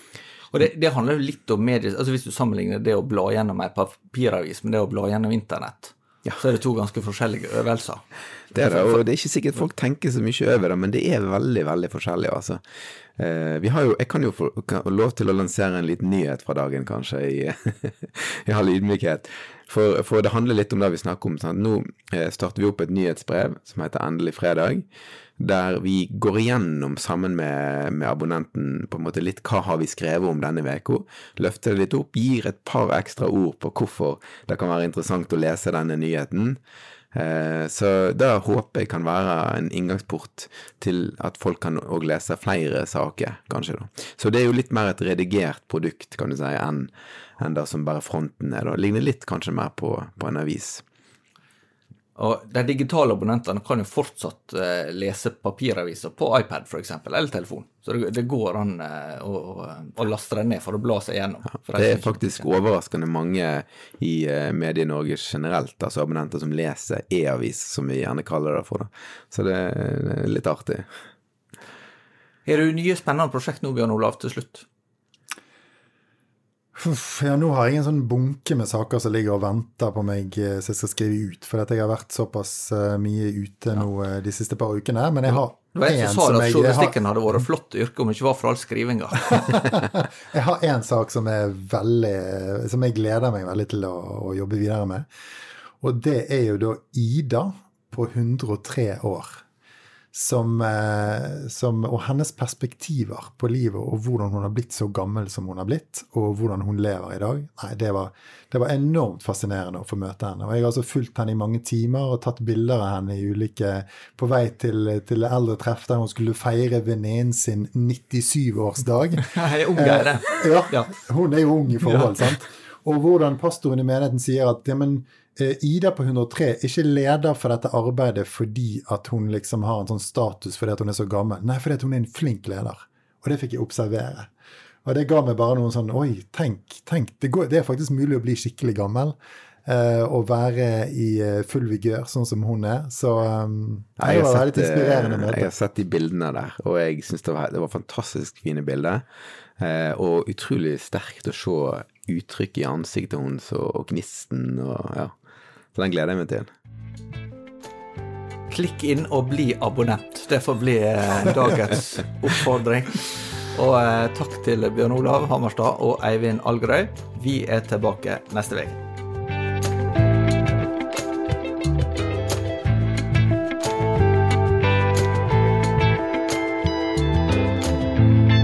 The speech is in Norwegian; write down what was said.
og det, det handler jo litt om medier, altså Hvis du sammenligner det å bla gjennom ei papiravis med det å bla gjennom internett, ja. så er det to ganske forskjellige øvelser. Det er det, og det er ikke sikkert folk tenker så mye over det, men det er veldig, veldig forskjellig, altså. Eh, vi har jo, jeg kan jo få lov til å lansere en liten nyhet fra dagen, kanskje, i, i all ydmykhet. For, for, det handler litt om det vi snakker om. Sant? Nå eh, starter vi opp et nyhetsbrev som heter Endelig fredag der vi går igjennom sammen med, med, abonnenten på en måte litt hva har vi skrevet om denne uka. Løfter det litt opp, gir et par ekstra ord på hvorfor det kan være interessant å lese denne nyheten. Eh, så det håper jeg kan være en inngangsport til at folk kan òg lese flere saker, kanskje. da. Så det er jo litt mer et redigert produkt, kan du si, enn, enn det som bare fronten er. da. Ligner litt kanskje mer på, på en avis. Og De digitale abonnentene kan jo fortsatt uh, lese papiraviser på iPad for eksempel, eller telefon. Så det, det går an uh, å, å, laste den ned for å bla seg gjennom. Ja, det er faktisk overraskende mange i uh, Medie-Norge generelt, altså abonnenter som leser e-avis, som vi gjerne kaller det for. Da. Så det er litt artig. Er det nye spennende prosjekt nå, Bjørn Olav, til slutt? Ja, nå har jeg en sånn bunke med saker som ligger og venter på meg så som jeg skal skrive ut. For jeg har vært såpass uh, mye ute nå uh, de siste par ukene. Men jeg har du vet, en som jeg Journalistikken hadde vært flott yrke om det ikke var for all skrivinga. jeg har én sak som, er veldig, som jeg gleder meg veldig til å, å jobbe videre med. Og det er jo da Ida på 103 år som, eh, som, og hennes perspektiver på livet og hvordan hun har blitt så gammel som hun har blitt, og hvordan hun lever i dag. Nei, det var, det var enormt fascinerende å få møte henne. Og jeg har altså fulgt henne i mange timer og tatt bilder av henne i ulike På vei til, til eldre treff der hun skulle feire venninnen sin 97-årsdag. Ja, ung er det. Eh, ja, hun er jo ung i forhold, sant. Og hvordan pastoren i menigheten sier at ja, men Ida på 103 er ikke leder for dette arbeidet fordi at hun liksom har en sånn status fordi at hun er så gammel. Nei, fordi at hun er en flink leder. Og det fikk jeg observere. Og det ga meg bare noen sånn Oi, tenk, tenk. Det, går, det er faktisk mulig å bli skikkelig gammel. Uh, være i uh, full vigør, sånn som hun er. Så um, det var veldig inspirerende møte. Jeg har sett de bildene der, og jeg syns det, det, var fantastisk fine bilder. Uh, og utrolig sterkt å se uttrykket i ansiktet hennes og, og gnisten og ja. Så den gleder jeg meg til. Klikk inn og bli abonnent. Det får bli eh, dagens oppfordring. Og eh, takk til Bjørn Olav Hammerstad og Eivind Algerøy. Vi er tilbake neste uke.